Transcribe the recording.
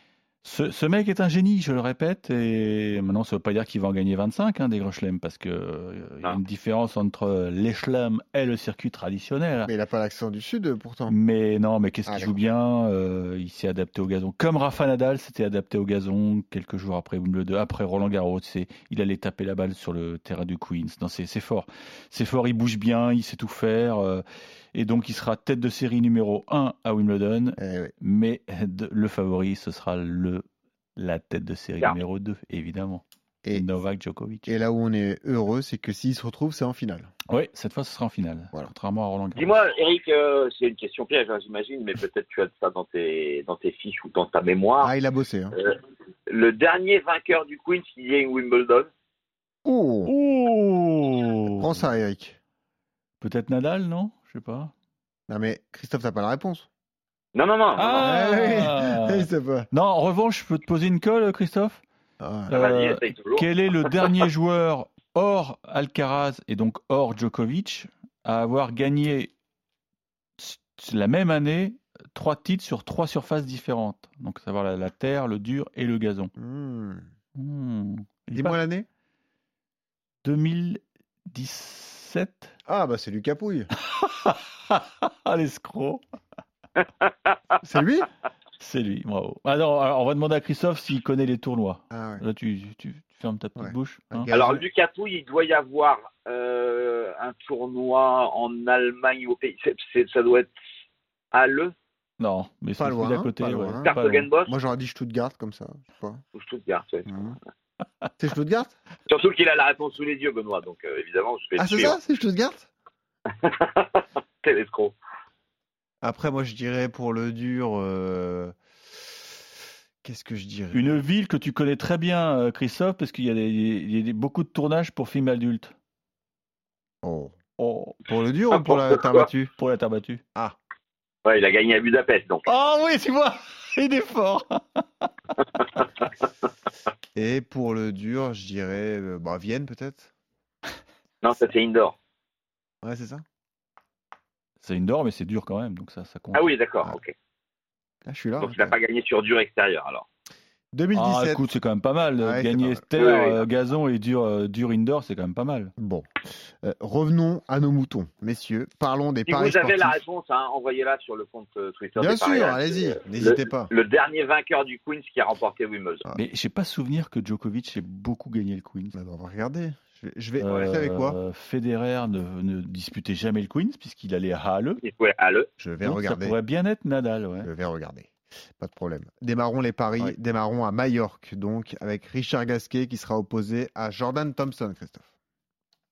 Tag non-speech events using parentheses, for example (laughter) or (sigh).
ce, ce mec est un génie, je le répète. Et maintenant, ça ne veut pas dire qu'il va en gagner 25 hein, des grands chelems parce qu'il y a Ah. Non. une différence entre les chelems et le circuit traditionnel. Mais il n'a pas l'accent du Sud euh, pourtant. Mais non, mais qu'est-ce Ah, qu'il joue bien euh, Il s'est adapté au gazon. Comme Rafa Nadal s'était adapté au gazon quelques jours après Wimbledon, après Roland Garros. C'est, il allait taper la balle sur le terrain du Queens. Non, c'est, c'est fort. C'est fort, il bouge bien, il sait tout faire. euh, et donc, il sera tête de série numéro 1 à Wimbledon. Eh ouais. Mais de- le favori, ce sera le, la tête de série Bien. numéro 2, évidemment. Et- Novak Djokovic. Et là où on est heureux, c'est que s'il se retrouve, c'est en finale. Oui, cette fois, ce sera en finale. Voilà. Contrairement à Roland Garros. Dis-moi, Eric, euh, c'est une question piège, hein, j'imagine, mais peut-être tu as ça dans tes, dans tes fiches ou dans ta mémoire. Ah, il a bossé. Hein. Euh, le dernier vainqueur du Queens qui gagne Wimbledon, Oh Oh Prends ça, Eric. Peut-être Nadal, non Je sais pas. Non mais Christophe, t'as pas la réponse. non, non, non, Euh, Ah (laughs) Il sait pas. Non, en revanche, je peux te poser une colle, Christophe Ah, non, non, vas-y, Euh, essaye toujours. Quel est le dernier joueur hors Alcaraz et donc hors Djokovic à avoir gagné s- la même année trois titres sur trois surfaces différentes Donc, savoir la, la terre, le dur et le gazon. hmm. Hmm. Il Dis-moi part- l'année. 2017 Ah bah c'est lui Capouille. (laughs) Ah, l'escroc Ah. C'est lui C'est lui, bravo. Ah non, alors, on va demander à Christophe s'il connaît les tournois. Ah ouais. Là, tu, tu- tu fermes ta petite Ouais. bouche. hein. Ok. Alors, Lucas Pouille, il doit y avoir euh, un tournoi en Allemagne, au pays. c'est- c'est- ça doit être à Le, Non, mais c'est Pas loin, celui d'à côté. pas ouais, loin. pas loin. Bosch Moi j'aurais dit Stuttgart comme ça. Je sais pas. ou Stuttgart. ouais. (laughs) Mhm. C'est Stuttgart Surtout qu'il a la réponse sous les yeux, Benoît, donc euh, évidemment, je vais Ah te c'est suivre. ça C'est Stuttgart Quel escroc. Après moi je dirais pour le dur... euh, Qu'est-ce que je dirais Une ville que tu connais très bien, euh, Christophe, parce qu'il y a, des- il y a des- beaucoup de tournages pour films adultes. Oh. Oh, Pour le Ah, dur ou pour la terre battue pour la terre battue. Ouais, il a gagné à Budapest, donc. Ah oui, tu vois, (laughs) il est fort. Et pour le dur je dirais... euh, Bah Vienne peut-être Non, ça c'est indoor. Ouais c'est ça C'est une d'or, mais c'est dur quand même, donc ça, ça compte. Ah oui, d'accord, Ah, ok. Là je suis là. Donc hein, il n'a pas gagné sur dur extérieur, alors. Ah, 2017. écoute, c'est quand même pas mal. Ouais, c'est pas Gagner mal. terre, Oui, oui. euh, gazon et dur, euh, dur indoor, c'est quand même pas mal. Bon. Euh, revenons à nos moutons, messieurs. Parlons des Si paris vous avez sportifs. la réponse, hein, envoyez-la sur le compte euh, Twitter. Bien des Paris sûr, Rugby. allez-y, Euh, n'hésitez pas. Le, le dernier vainqueur du Queens qui a remporté Wimbledon. Ah. Mais j'ai pas souvenir que Djokovic ait beaucoup gagné le Queens. Bah, bah, on va regarder. Je vais, je vais Euh, vous savez quoi Federer ne, ne disputait jamais le Queens puisqu'il allait à Halle. Il pouvait à le. Je vais Donc, ça regarder. Euh. pourrait bien être Nadal, ouais. Je vais regarder. Pas de problème. Démarrons les paris. Ouais. Démarrons à Majorque, donc, avec Richard Gasquet qui sera opposé à Jordan Thompson, Christophe.